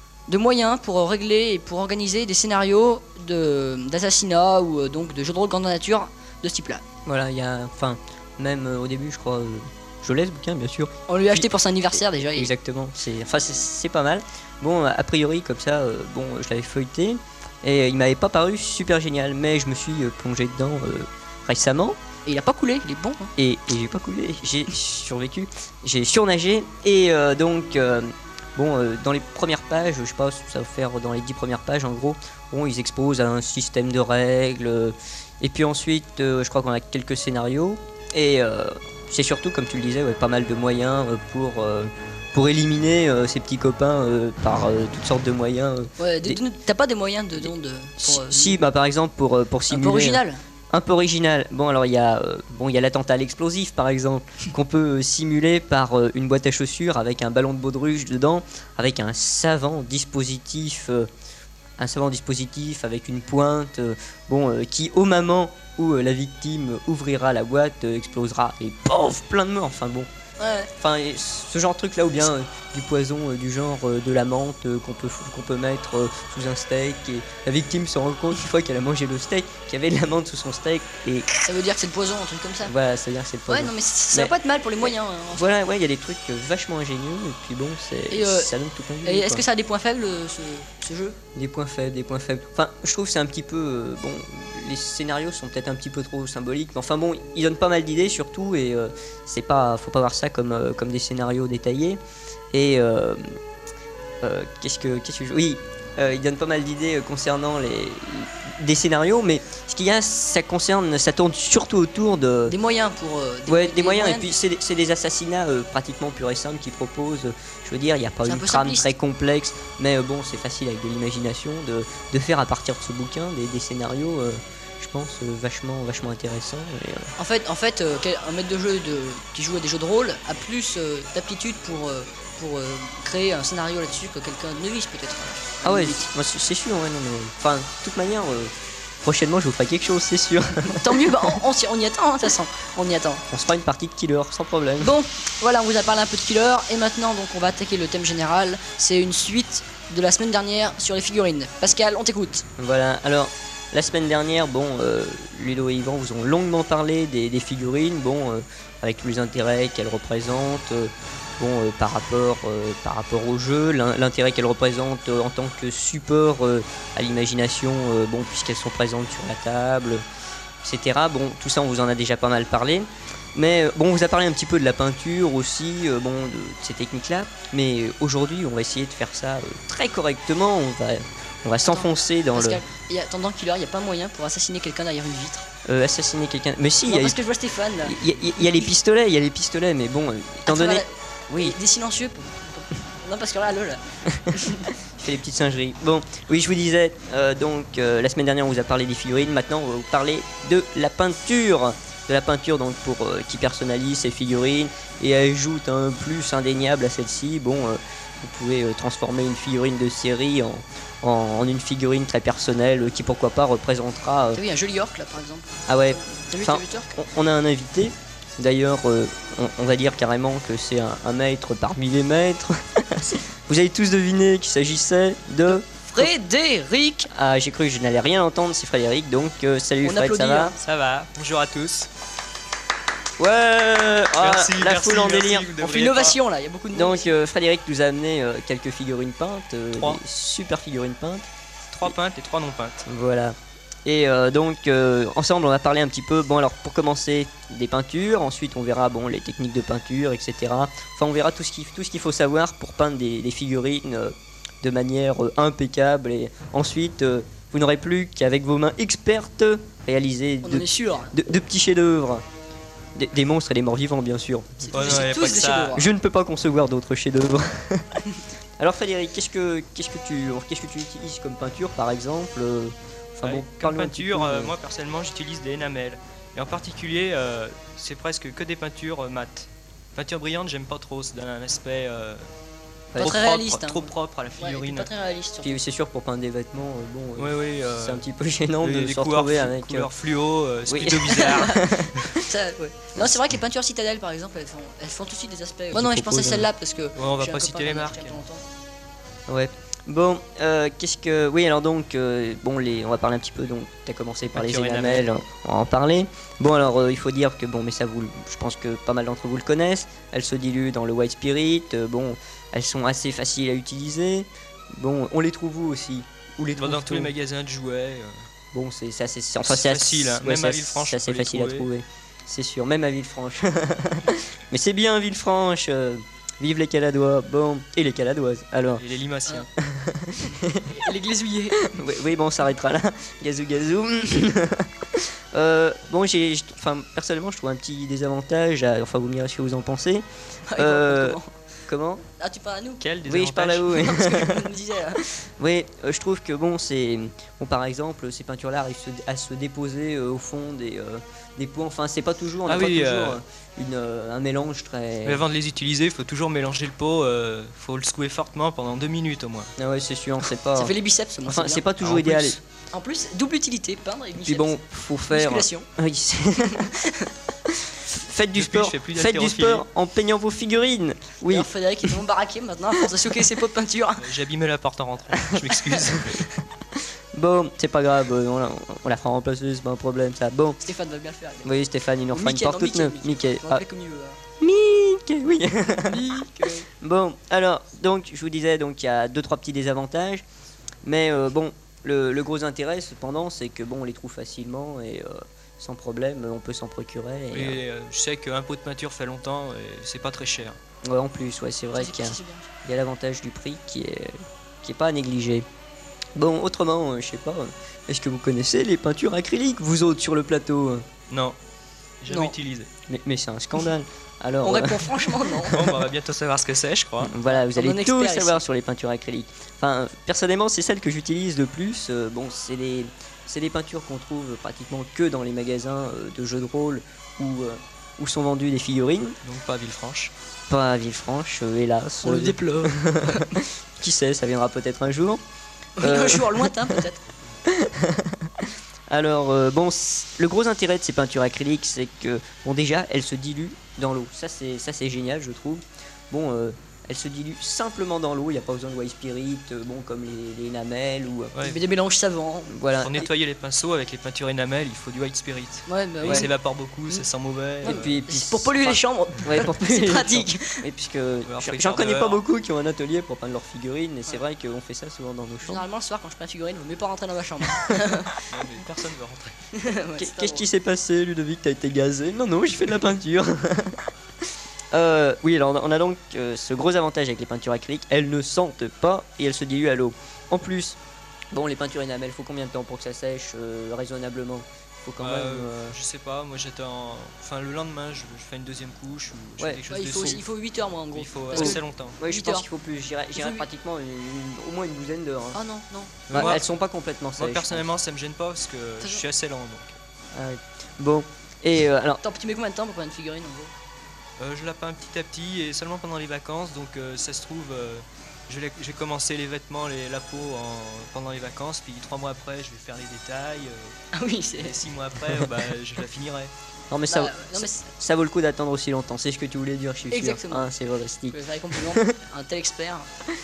de moyens pour euh, régler et pour organiser des scénarios de- d'assassinats ou euh, donc de jeux de rôle grande nature de ce type-là. Voilà, il y a, enfin, même euh, au début je crois, euh, je laisse le bouquin bien sûr. On lui a acheté pour son anniversaire déjà. et- Exactement, c'est enfin, c'est- c'est pas mal. Bon, a priori, comme ça, euh, bon, je l'avais feuilleté et il m'avait pas paru super génial, mais je me suis euh, plongé dedans euh, récemment et il a pas coulé, il est bon. hein. et, et j'ai pas coulé, j'ai survécu, j'ai surnagé et euh, donc. euh, Bon, euh, dans les premières pages, je sais pas, ça va faire dans les dix premières pages en gros, bon, ils exposent un système de règles, euh, et puis ensuite, euh, je crois qu'on a quelques scénarios, et euh, c'est surtout, comme tu le disais, ouais, pas mal de moyens euh, pour, euh, pour éliminer euh, ces petits copains euh, par euh, toutes sortes de moyens. euh. Ouais, des- T'as pas des moyens de. de, de Si, pour, euh, si, bah, par exemple, pour, euh, pour un simuler. peu original. Un peu original. Bon, alors il y a, euh, bon, il y a l'attentat à l'explosif, par exemple, qu'on peut euh, simuler par euh, une boîte à chaussures avec un ballon de baudruche dedans, avec un savant dispositif, euh, un savant dispositif avec une pointe, euh, bon, euh, qui au moment où euh, la victime ouvrira la boîte, euh, explosera et pof, plein de morts. Enfin bon, Ouais. enfin et ce genre de truc là ou bien euh, du poison euh, du genre euh, de la menthe euh, qu'on peut fou- qu'on peut mettre euh, sous un steak et la victime se rend compte une fois qu'elle a mangé le steak qu'il y avait de la menthe sous son steak et Ça veut dire que c'est le poison, un truc comme ça. voilà c'est à dire que c'est le Ouais, non, poison. mais c- ça va Mais- pas être mal pour les moyens. hein, en fait. voilà ouais il y a des trucs euh, vachement ingénieux et puis bon c'est Et, euh, ça donne tout plein de Et vie, Est-ce quoi. que ça a des points faibles euh, ce- ce jeu des points faibles des points faibles enfin je trouve que c'est un petit peu euh, bon les scénarios sont peut-être un petit peu trop symboliques mais enfin bon ils donnent pas mal d'idées surtout et euh, c'est pas faut pas voir ça comme euh, comme des scénarios détaillés et euh, euh, qu'est-ce que qu'est-ce que je... oui euh, il donne pas mal d'idées euh, concernant les des scénarios mais ce qu'il y a ça concerne ça tourne surtout autour de des moyens pour euh, Ouais, des, moyens, et puis c'est des- c'est des assassinats euh, pratiquement purs et simples qui proposent. euh, je veux dire, il n'y a pas C'est un une peu trame simpliste. très complexe, mais euh, bon, c'est facile avec de l'imagination de, de faire à partir de ce bouquin des, des scénarios, euh, je pense, euh, vachement, vachement intéressants. et, euh, en fait en fait euh, quel- un maître de jeu de, qui joue à des jeux de rôle a plus euh, d'aptitude pour euh, pour euh, créer un scénario là-dessus que quelqu'un de novice peut-être Ah ouais, Limite. moi, c'est c'est sûr, ouais, non, mais. Enfin, de toute manière, euh, prochainement, je vous ferai quelque chose, c'est sûr. tant mieux bah, on, on s'y- on y attend hein, de toute façon on y attend On se fera une partie de killer, sans problème. bon voilà on vous a parlé un peu de killer et maintenant donc on va attaquer le thème général c'est une suite de la semaine dernière sur les figurines Pascal on t'écoute Voilà, alors la semaine dernière, bon, euh, Ludo et Yvan vous ont longuement parlé des, des figurines, bon, euh, avec tous les intérêts qu'elles représentent, euh, bon, euh, par, rapport, euh, par rapport au jeu, l'in- l'intérêt qu'elles représentent euh, en tant que support euh, à l'imagination, euh, bon, puisqu'elles sont présentes sur la table, etc. Bon, tout ça, on vous en a déjà pas mal parlé. Mais euh, bon, on vous a parlé un petit peu de la peinture aussi, euh, bon, de, de ces techniques-là. Mais euh, aujourd'hui, on va essayer de faire ça euh, très correctement. On va, on va s'enfoncer dans le. Pascal et attendant killer il n'y a pas moyen pour assassiner quelqu'un derrière une vitre Euh, assassiner quelqu'un. Mais si, il non, y, a- parce que je vois Stéphane là Ah, il y a- il y a les pistolets, il y a les pistolets, mais bon, euh, étant Attends, donné. là, Oui, des silencieux pour- non parce que là lol je fais les petites singeries. Bon, oui, je vous disais, euh, donc euh, la semaine dernière, on vous a parlé des figurines, maintenant, on va vous parler de la peinture. De la peinture, donc, pour euh, qui personnalise ses figurines et ajoute un plus indéniable à celle-ci. Bon, euh, vous pouvez euh, transformer une figurine de série en, en, en une figurine très personnelle euh, qui, Ah pourquoi pas, représentera. euh, t'as vu un joli York là par exemple ah ouais, T'as vu, Enfin, t'as vu Turk on, on a un invité D'ailleurs, euh, on, on va dire carrément que c'est un, un maître parmi les maîtres. Vous avez tous deviné qu'il s'agissait de. Frédéric Ah, j'ai cru que je n'allais rien entendre, c'est Frédéric, donc euh, salut On Fred, ça applaudit, va hein. Ça va, bonjour à tous. Ouais ah, merci, La merci, foule en merci, délire vous On fait devriez une ovation là, il y a beaucoup de monde. Donc euh, Frédéric nous a amené euh, quelques figurines peintes, euh, Trois. des super figurines peintes. pas. Trois peintes et trois non peintes. Voilà. Et euh, donc euh, ensemble on va parler un petit peu, bon alors pour commencer des peintures, ensuite on verra bon les techniques de peinture, etc. Enfin on verra tout ce qu'il tout ce qu'il faut savoir pour peindre des, des figurines euh, de manière euh, impeccable et ensuite euh, vous n'aurez plus qu'avec vos mains expertes réaliser On de, en est sûr. hein. de- de petits chefs-d'œuvre. Des, des monstres et des morts vivants bien sûr. C'est Ouais, tous- ouais, c'est Oh y a tous pas des hein. que ça. chefs-d'œuvre. Je ne peux pas concevoir d'autres chefs-d'œuvre. Alors Frédéric, qu'est-ce que qu'est-ce que tu qu'est-ce que tu utilises comme peinture par exemple euh, Enfin Ouais, bon, comme parle-nous un petit peinture, peu, euh, euh, moi personnellement j'utilise des énamels. Et en particulier, euh, c'est presque que des peintures euh, mates. Peinture brillante, j'aime pas trop, c'est d'un aspect euh, Pas trop, très propre, réaliste, hein. trop propre à la Ouais, et puis figurine. pas très réaliste. surtout. Puis c'est sûr pour peindre des vêtements, euh, bon, Oui, euh, oui. euh, c'est un petit peu gênant les- de les se couleurs, retrouver flu- avec. euh, couleurs fluo, euh, c'est oui. plutôt bizarre. Ça, ouais. Non, c'est vrai que les peintures citadelles par exemple, elles font, elles font tout de suite des aspects. Moi non, propose, je pensais à euh, celle-là parce que. Ouais, on va j'ai un pas copain citer les qui en a acheté il marques. y a pas longtemps. Ouais. Bon, euh, qu'est-ce que. Oui, alors donc, euh, bon, les... on va parler un petit peu. Donc, tu as commencé par les Peinture énamels, on va en parler. Bon, alors, euh, il faut dire que, bon, mais ça, vous, le- je pense que pas mal d'entre vous le connaissent. Elles se diluent dans le White Spirit. euh, bon, elles sont assez faciles à utiliser. Bon, on les trouve où aussi Où les Dans tous les trouve-t-on magasins de jouets. euh, Bon, c'est c'est assez, c'est- enfin, C'est c'est assez- facile, hein. ouais, Même c'est à assez- Villefranche, c'est on assez peut les facile à trouver. trouver. C'est sûr, même à Villefranche. Mais c'est bien Villefranche. euh, vive les Caladois. Bon, et les Caladoises. Alors, et les limaciens. Et Les glézouillés. oui, oui, bon, on s'arrêtera là. Gazou, gazou. Euh, bon, j'ai, j'ai- enfin, personnellement, je trouve un petit désavantage. à- enfin, vous me direz ce que vous en pensez. Euh, Comment Ah, tu parles à nous Quel Oui, je parle à désavantage. vous. oui. Parce que je me disais. euh, Oui, euh, je trouve que bon, c'est bon par exemple, ces peintures-là arrivent se- à se déposer euh, au fond des euh, des pots. Enfin, c'est pas toujours, on n'a Ah pas oui, toujours euh, euh, une, euh, un mélange très. Mais avant de les utiliser, il faut toujours mélanger le pot, euh, faut le secouer fortement pendant deux minutes au moins. Ah ouais, c'est sûr, c'est pas. Ça fait les biceps, moi. Enfin, c'est c'est bien. pas toujours Ah, en idéal. plus, En plus, double utilité, peindre et biceps. Puis bon, faut faire. euh, musculation. Oui, c'est- Faites du Depuis, sport. je fais plus Faites du d'haltérophilie. sport en peignant vos figurines. Oui. D'ailleurs, Frédéric est vraiment baraqué maintenant pour se souquer ses pots de peinture. Euh, J'ai abîmé la porte en rentrant, je m'excuse. Bon, c'est pas grave. euh, On la, on la fera remplacer, c'est pas un problème ça. Bon. Stéphane va bien le faire. il est- Oui, Stéphane, il nous refera une Mickey, porte non, toute neuve. Mickey. Faut Ah, l'appeler comme il veut, hein. Mickey, oui. Mickey. Bon, alors, donc, je vous disais, donc, il y a deux, trois petits désavantages. Mais euh, bon, le, le gros intérêt, cependant, c'est que bon, on les trouve facilement et euh, sans problème, on peut s'en procurer. Et, Et euh, je sais qu'un pot de peinture fait longtemps et c'est pas très cher. euh, ouais, en plus, ouais, c'est vrai Ça, c'est- qu'il y a, ça, c'est bien. il y a l'avantage du prix qui est, qui est pas à négliger. Bon, autrement, euh, je sais pas, euh, est-ce que vous connaissez les peintures acryliques, vous autres, sur le plateau euh Non, jamais Non. utilisé. Mais, mais c'est un scandale. Alors, On euh, répond franchement non. Bon, bah, on va bientôt savoir ce que c'est, je crois. Voilà, vous On allez en est tout expert savoir sur les peintures acryliques. Enfin, personnellement, c'est celle que j'utilise le plus. Euh, bon, c'est des, c'est des peintures qu'on trouve pratiquement que dans les magasins euh, de jeux de rôle où, euh, où sont vendues des figurines. Donc pas à Villefranche. Pas à Villefranche, euh, hélas. On le Euh, déplore. qui sait, ça viendra peut-être un jour. Euh, Un jour lointain peut-être. Alors, euh, bon, c- le gros intérêt de ces peintures acryliques, c'est que, bon, déjà, elles se diluent dans l'eau. Ça, c'est ça, c'est génial, je trouve. Bon, euh, elles se diluent simplement dans l'eau. Il n'y a pas besoin de white spirit, euh, bon, comme les, les enamels ou. euh, Ouais. Il fait des mélanges savants. Voilà. Pour nettoyer les pinceaux avec les peintures énamel, il faut du white spirit. Ouais, bah Et ouais. Il s'évapore beaucoup, ça sent mauvais. Et euh, puis, et puis- Pour polluer les chambres, Ouais, pour polluer c'est les pratique. champs. Et puisque alors, j'en- fait j'en quart connais pas d'heure. beaucoup qui ont un atelier pour peindre leurs figurines, et c'est Ouais. vrai qu'on fait ça souvent dans nos chambres. Généralement, le soir, quand je prends la figurine, il vaut mieux pas rentrer dans ma chambre. non, mais personne ne veut rentrer. Ouais, c'est Qu'est- pas Qu'est-ce bon. qui s'est passé, Ludovic T'as été gazé Non, non, j'ai fait de la peinture. Euh, oui, alors on a donc euh, ce gros avantage avec les peintures acryliques, elles ne sentent pas et elles se diluent à l'eau. En plus, bon, les peintures énamel, faut combien de temps pour que ça sèche euh, raisonnablement Faut quand Euh, même. euh, Je sais pas, moi j'attends. Enfin, le lendemain, je, je fais une deuxième couche ou je Ouais. fais quelque chose Ouais, il, de faut, souple. il faut 8 heures, moi, en gros. Il faut Parce euh, que- assez longtemps. Ouais, je huit pense heures. qu'il faut plus, j'irais j'irais huit- pratiquement une- une- au moins une douzaine d'heures. hein. Oh non, non. Mais Bah, moi, elles sont pas complètement moi, sèches. personnellement, ça me gêne pas parce que je suis assez lent donc. Ah oui. Bon. Et euh, alors, Attends, tu mets combien de temps pour prendre une figurine, en gros Euh, je la peins petit à petit et seulement pendant les vacances, donc euh, ça se trouve, euh, je l'ai- j'ai commencé les vêtements, les, la peau en- pendant les vacances, puis trois mois après, je vais faire les détails, euh, Ah oui, c'est... et six mois après, euh, bah, je la finirai. Non mais ça, Bah, non, mais c'est- ça vaut le coup d'attendre aussi longtemps. C'est ce que tu voulais dire, je suis sûr. Exactement. Hein, c'est vrai, Steve. vous avez compliment, un tel expert.